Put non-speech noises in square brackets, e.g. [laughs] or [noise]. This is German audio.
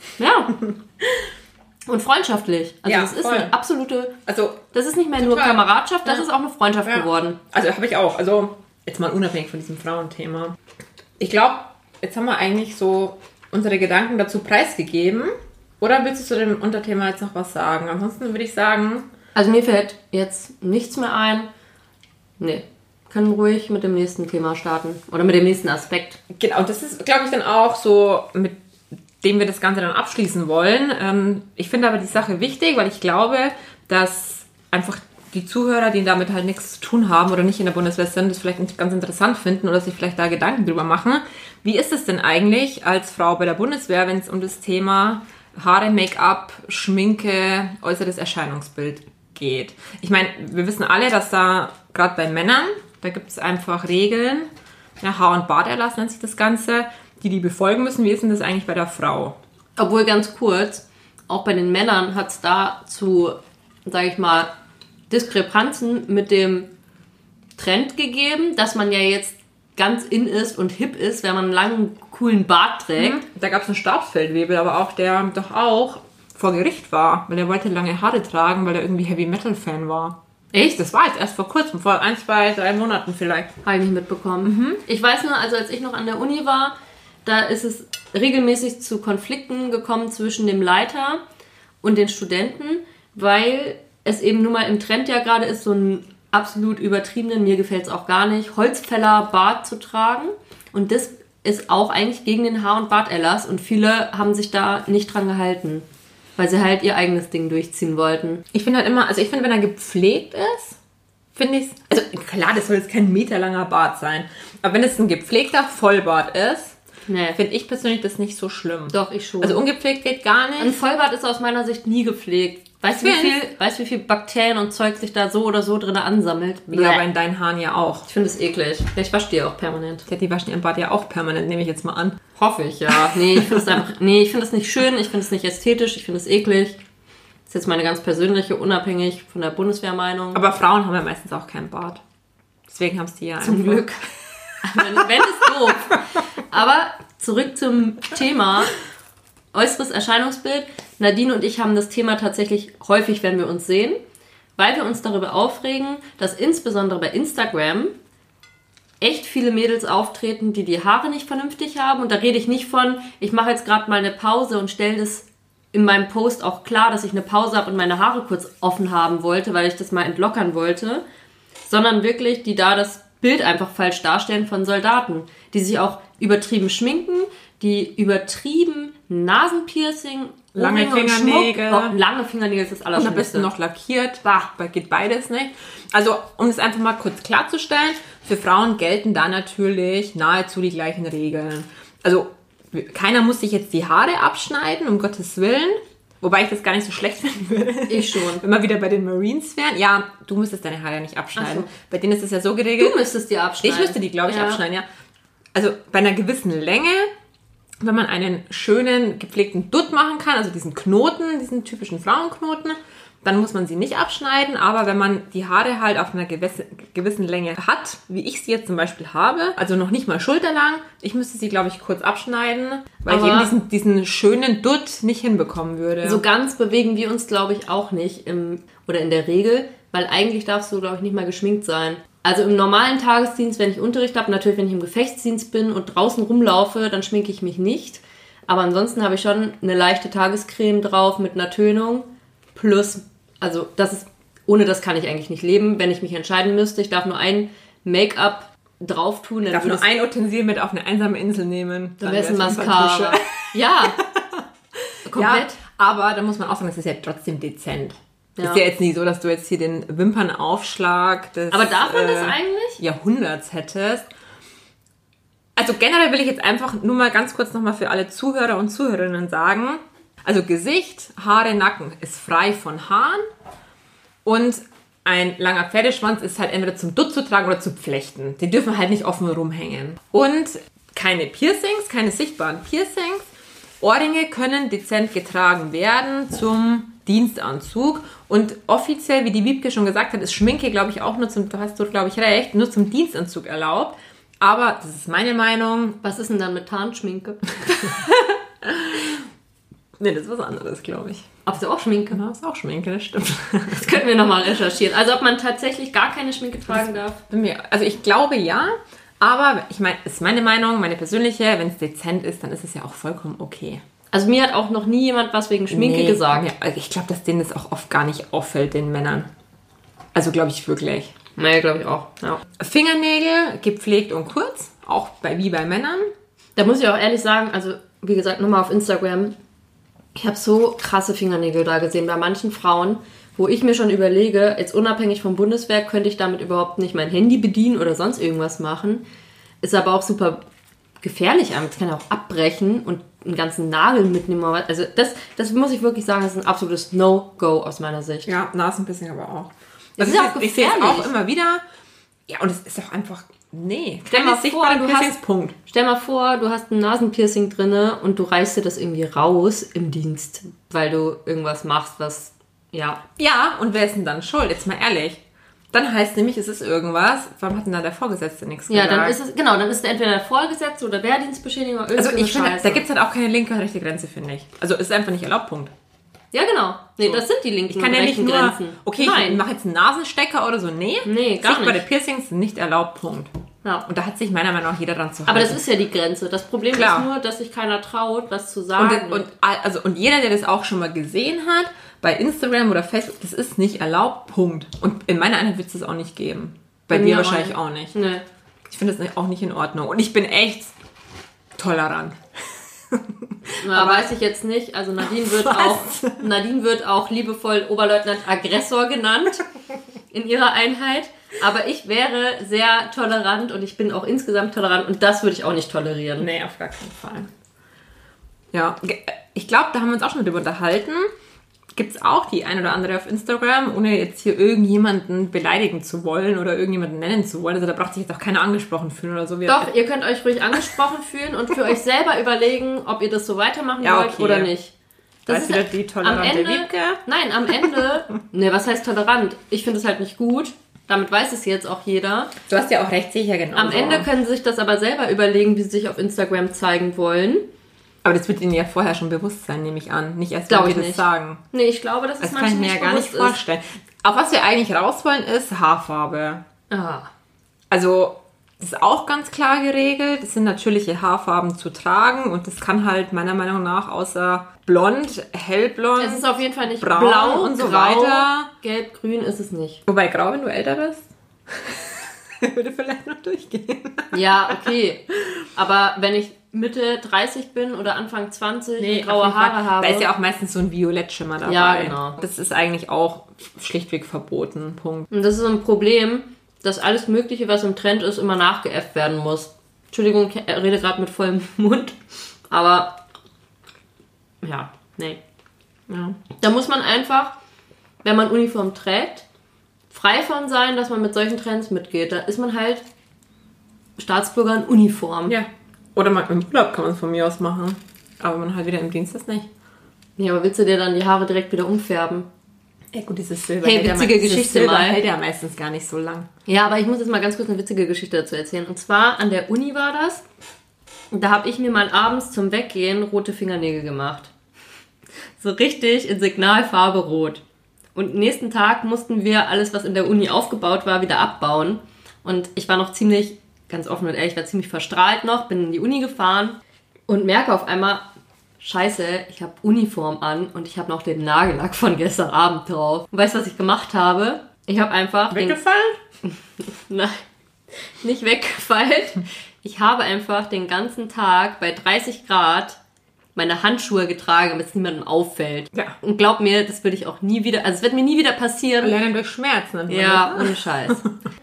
Ja. [laughs] Und freundschaftlich. Also Ja, das ist voll. eine absolute, Also, das ist nicht mehr nur Total. Kameradschaft, das Ja. ist auch eine Freundschaft Ja. geworden. Also habe ich auch. Also jetzt mal unabhängig von diesem Frauenthema. Ich glaube, jetzt haben wir eigentlich so unsere Gedanken dazu preisgegeben. Oder willst du zu dem Unterthema jetzt noch was sagen? Ansonsten würde ich sagen, Also mir fällt jetzt nichts mehr ein. Nee. Können ruhig mit dem nächsten Thema starten. Oder mit dem nächsten Aspekt. genau, das ist, glaube ich, dann auch so, mit dem wir das Ganze dann abschließen wollen. Ähm, ich finde aber die Sache wichtig, weil ich glaube, dass einfach die Zuhörer, die damit halt nichts zu tun haben oder nicht in der Bundeswehr sind, das vielleicht nicht ganz interessant finden oder sich vielleicht da Gedanken drüber machen. Wie ist es denn eigentlich als Frau bei der Bundeswehr, wenn es um das Thema Haare, Make-up, Schminke, äußeres Erscheinungsbild geht? Ich meine, wir wissen alle, dass da gerade bei Männern, da gibt es einfach Regeln, ja, Haar- und Barterlass nennt sich das Ganze, die die befolgen müssen. Wie ist denn das eigentlich bei der Frau? Obwohl ganz kurz, auch bei den Männern hat es da zu, sage ich mal, Diskrepanzen mit dem Trend gegeben, dass man ja jetzt ganz in ist und hip ist, wenn man einen langen, coolen Bart trägt. Da gab es einen Stabsfeldwebel, aber auch der doch auch vor Gericht war, weil er wollte lange Haare tragen, weil er irgendwie Heavy Metal Fan war. Echt? Das war jetzt erst vor kurzem, vor ein, zwei, drei Monaten vielleicht. Habe ich nicht mitbekommen. Ich weiß nur, also als ich noch an der Uni war, da ist es regelmäßig zu Konflikten gekommen zwischen dem Leiter und den Studenten, weil es eben nun mal im Trend ja gerade ist, so einen absolut übertriebenen, mir gefällt es auch gar nicht, Holzfäller-Bart zu tragen. Und das ist auch eigentlich gegen den Haar- und Barterlass und viele haben sich da nicht dran gehalten. Weil sie halt ihr eigenes Ding durchziehen wollten. Ich finde halt immer, also ich finde, wenn er gepflegt ist, finde ich also klar, das soll jetzt kein meterlanger Bart sein, aber wenn es ein gepflegter Vollbart ist, Nee. finde ich persönlich das nicht so schlimm. Doch, ich schon. Also ungepflegt geht gar nicht. Ein Vollbart ist aus meiner Sicht nie gepflegt. Weißt du, wie viel, weißt, wie viel Bakterien und Zeug sich da so oder so drin ansammelt? ja, Bäh. aber in deinen Haaren ja auch. ich finde es eklig. Ja, Ich wasche die auch permanent. Ja, die waschen ihren Bart ja auch permanent, nehme ich jetzt mal an. Hoffe ich, ja. Nee, ich finde es einfach, nee, ich finde es nicht schön, ich finde es nicht ästhetisch, ich finde es eklig. Das ist jetzt meine ganz persönliche, unabhängig von der Bundeswehrmeinung. Aber Frauen haben ja meistens auch keinen Bart. Deswegen haben es die ja Zum einfach. Glück. [laughs] wenn, wenn ist doof. Aber zurück zum Thema äußeres Erscheinungsbild. Nadine und ich haben das Thema tatsächlich häufig, wenn wir uns sehen, weil wir uns darüber aufregen, dass insbesondere bei Instagram echt viele Mädels auftreten, die die Haare nicht vernünftig haben. Und da rede ich nicht von, ich mache jetzt gerade mal eine Pause und stelle das in meinem Post auch klar, dass ich eine Pause habe und meine Haare kurz offen haben wollte, weil ich das mal entlockern wollte, sondern wirklich, die da das Bild einfach falsch darstellen von Soldaten, die sich auch übertrieben schminken, die übertrieben Nasenpiercing, Lange Fingernägel. Oh, lange Fingernägel ist das Und am besten noch lackiert. Bah. Geht beides nicht. Also, um es einfach mal kurz klarzustellen, für Frauen gelten da natürlich nahezu die gleichen Regeln. Also, keiner muss sich jetzt die Haare abschneiden, um Gottes Willen. Wobei ich das gar nicht so schlecht [laughs] finden würde. Ich schon. Wenn wir wieder bei den Marines wären. Ja, du müsstest deine Haare ja nicht abschneiden. So. Bei denen ist es ja so geregelt. Du müsstest die abschneiden. Ich müsste die, glaube ich, Ja. abschneiden, ja. Also bei einer gewissen Länge, wenn man einen schönen, gepflegten Dutt machen kann, also diesen Knoten, diesen typischen Frauenknoten, dann muss man sie nicht abschneiden. Aber wenn man die Haare halt auf einer gewisse, gewissen Länge hat, wie ich sie jetzt zum Beispiel habe, also noch nicht mal schulterlang, ich müsste sie, glaube ich, kurz abschneiden, weil Aber- ich eben diesen, diesen schönen Dutt nicht hinbekommen würde. So ganz bewegen wir uns, glaube ich, auch nicht im, oder in der Regel, weil eigentlich darfst du, glaube ich, nicht mal geschminkt sein. Also im normalen Tagesdienst, wenn ich Unterricht habe, natürlich, wenn ich im Gefechtsdienst bin und draußen rumlaufe, dann schminke ich mich nicht. Aber ansonsten habe ich schon eine leichte Tagescreme drauf mit einer Tönung. Plus, also das ist, ohne das kann ich eigentlich nicht leben, wenn ich mich entscheiden müsste. Ich darf nur ein Make-up drauf tun, dann ich darf nur ein Utensil mit auf eine einsame Insel nehmen. dann wäre es Mascara. Ja. [laughs] Komplett. Ja, aber da muss man auch sagen, es ist ja trotzdem dezent. Ja. Ist ja jetzt nicht so, dass du jetzt hier den Wimpernaufschlag des Aber darf man das äh, eigentlich? Jahrhunderts hättest. Also generell will ich jetzt einfach nur mal ganz kurz nochmal für alle Zuhörer und Zuhörerinnen sagen. Also Gesicht, Haare, Nacken ist frei von Haaren und ein langer Pferdeschwanz ist halt entweder zum Dutt zu tragen oder zu flechten. Die dürfen halt nicht offen rumhängen. Und keine Piercings, keine sichtbaren Piercings. Ohrringe können dezent getragen werden zum Dienstanzug. Und offiziell, wie die Wiebke schon gesagt hat, ist Schminke, glaube ich, auch nur zum, du hast dort, glaube ich, recht, nur zum Dienstanzug erlaubt. Aber, das ist meine Meinung, Was ist denn dann mit Tarnschminke? [laughs] nee, das ist was anderes, glaube ich. Ob sie auch Schminke? Genau, ist auch Schminke, das stimmt. [laughs] Das könnten wir nochmal recherchieren. Also ob man tatsächlich gar keine Schminke tragen darf. Bin mir- Also ich glaube ja, aber ich meine, ist meine Meinung, meine persönliche, wenn es dezent ist, dann ist es ja auch vollkommen okay. Also mir hat auch noch nie jemand was wegen Schminke Nee, gesagt. mir- also ich glaube, dass denen das auch oft gar nicht auffällt, den Männern. Also glaube ich wirklich. Nee, glaube ich auch. Ja. Fingernägel gepflegt und kurz, auch bei, wie bei Männern. Da muss ich auch ehrlich sagen, also wie gesagt, nochmal auf Instagram. Ich habe so krasse Fingernägel da gesehen bei manchen Frauen, wo ich mir schon überlege, jetzt unabhängig vom Bundeswehr, könnte ich damit überhaupt nicht mein Handy bedienen oder sonst irgendwas machen. Ist aber auch super gefährlich. Es kann ja auch abbrechen und einen ganzen Nagel mitnehmen. Also das, das muss ich wirklich sagen, das ist ein absolutes No-Go aus meiner Sicht. Ja, Nasenpiercing aber auch. Das Also ist ich, auch ich sehe es gefährlich. auch immer wieder. Ja, und es ist auch einfach, nee. Stell mal vor, du hast- Punkt. Stell mal vor, du hast ein Nasenpiercing drinne und du reißt dir das irgendwie raus im Dienst, weil du irgendwas machst, was, ja. Ja, und wer ist denn dann schuld? Jetzt mal ehrlich. Dann heißt nämlich, es ist irgendwas. Warum hat denn da der Vorgesetzte nichts Ja, gesagt? dann ist es, genau, dann ist es entweder der Vorgesetzte oder Wehrdienstbeschädigung oder Also ich finde, Scheiße. da gibt es halt auch keine linke und rechte Grenze, finde ich. Also ist einfach nicht erlaubt, Punkt. Ja, genau. Nee, das sind die linken Ich kann ja nicht nur, Grenzen. okay, ich Nein. mache jetzt einen Nasenstecker oder so. Nee, Nee, gar nicht. Piercings sind nicht erlaubt, Punkt. Ja. Und da hat sich meiner Meinung nach jeder dran zu halten. Aber das ist ja die Grenze. Das Problem Klar. ist nur, dass sich keiner traut, was zu sagen. und, und, also, und jeder, der das auch schon mal gesehen hat, bei Instagram oder Facebook, das ist nicht erlaubt, Punkt. Und in meiner Einheit wird es das auch nicht geben. Bei, dir mir wahrscheinlich auch nicht. nee. Ich finde das auch nicht in Ordnung. Und ich bin echt tolerant. [laughs] Na, Aber- weiß ich jetzt nicht. Also Nadine wird auch Nadine wird auch liebevoll Oberleutnant Aggressor genannt [laughs] in ihrer Einheit. Aber ich wäre sehr tolerant und ich bin auch insgesamt tolerant und das würde ich auch nicht tolerieren. Nee, auf gar keinen Fall. Ja, ich glaube, da haben wir uns auch schon drüber unterhalten. Gibt es auch die ein oder andere auf Instagram, ohne jetzt hier irgendjemanden beleidigen zu wollen oder irgendjemanden nennen zu wollen. Also da braucht sich jetzt auch keiner angesprochen fühlen oder so. Wir- Doch, ihr könnt euch ruhig angesprochen fühlen und für euch selber überlegen, ob ihr das so weitermachen Ja, wollt okay. oder nicht. Da ist wieder die tolerante am Ende, Wiebke. Nein, am Ende. [laughs] ne, was heißt tolerant? Ich finde es halt nicht gut. Damit weiß es jetzt auch jeder. Du hast ja auch recht sicher genau. Am Ende können sie sich das aber selber überlegen, wie sie sich auf Instagram zeigen wollen. Aber das wird ihnen ja vorher schon bewusst sein, nehme ich an. Nicht erst, wenn ich wir das sagen. Nee, ich glaube, dass es Das kann manchen ich mir ja gar nicht bewusst vorstellen. Auf was wir eigentlich raus wollen, ist Haarfarbe. Ist. Ah. Also, das ist auch ganz klar geregelt. Es sind natürliche Haarfarben zu tragen und das kann halt meiner Meinung nach außer blond, hellblond. Es ist auf jeden Fall nicht Braun blau und so grau, weiter. Gelb, grün ist es nicht. Wobei grau, wenn du älter bist, [laughs] würde vielleicht noch durchgehen. Ja, okay. Aber wenn ich Mitte 30 bin oder Anfang 20 und auf graue jeden Fall. Haare habe. Da ist ja auch meistens so ein Violettschimmer dabei. Ja, genau. Das ist eigentlich auch schlichtweg verboten. Punkt. Und das ist so ein Problem, dass alles Mögliche, was im Trend ist, immer nachgeäfft werden muss. Entschuldigung, ich rede gerade mit vollem [laughs] Mund. Aber ja, nee. Ja. Da muss man einfach, wenn man Uniform trägt, frei von sein, dass man mit solchen Trends mitgeht. Da ist man halt Staatsbürger in Uniform. ja. Oder mal im Urlaub kann man es von mir aus machen. Aber man halt wieder im Dienst ist nicht. Ja, aber willst du dir dann die Haare direkt wieder umfärben? Ja gut, dieses Silber. Hey, witzige Geschichte Silber mal. hält ja meistens gar nicht so lang. Ja, aber ich muss jetzt mal ganz kurz eine witzige Geschichte dazu erzählen. Und zwar an der Uni war das. Da habe ich mir mal abends zum Weggehen rote Fingernägel gemacht. So richtig in Signalfarbe rot. Und nächsten Tag mussten wir alles, was in der Uni aufgebaut war, wieder abbauen. Und ich war noch ziemlich, ganz offen und ehrlich, ich war ziemlich verstrahlt noch, bin in die Uni gefahren und merke auf einmal, scheiße, ich habe Uniform an und ich habe noch den Nagellack von gestern Abend drauf. Und weißt du, was ich gemacht habe? Ich habe einfach den Weggefallen? [laughs] Nein, nicht weggefallen. Ich habe einfach den ganzen Tag bei 30 Grad meine Handschuhe getragen, damit es niemandem auffällt. Ja. Und glaub mir, das würde ich auch nie wieder, also es wird mir nie wieder passieren. Lernen durch Schmerzen. Ja, ohne Scheiß. [laughs]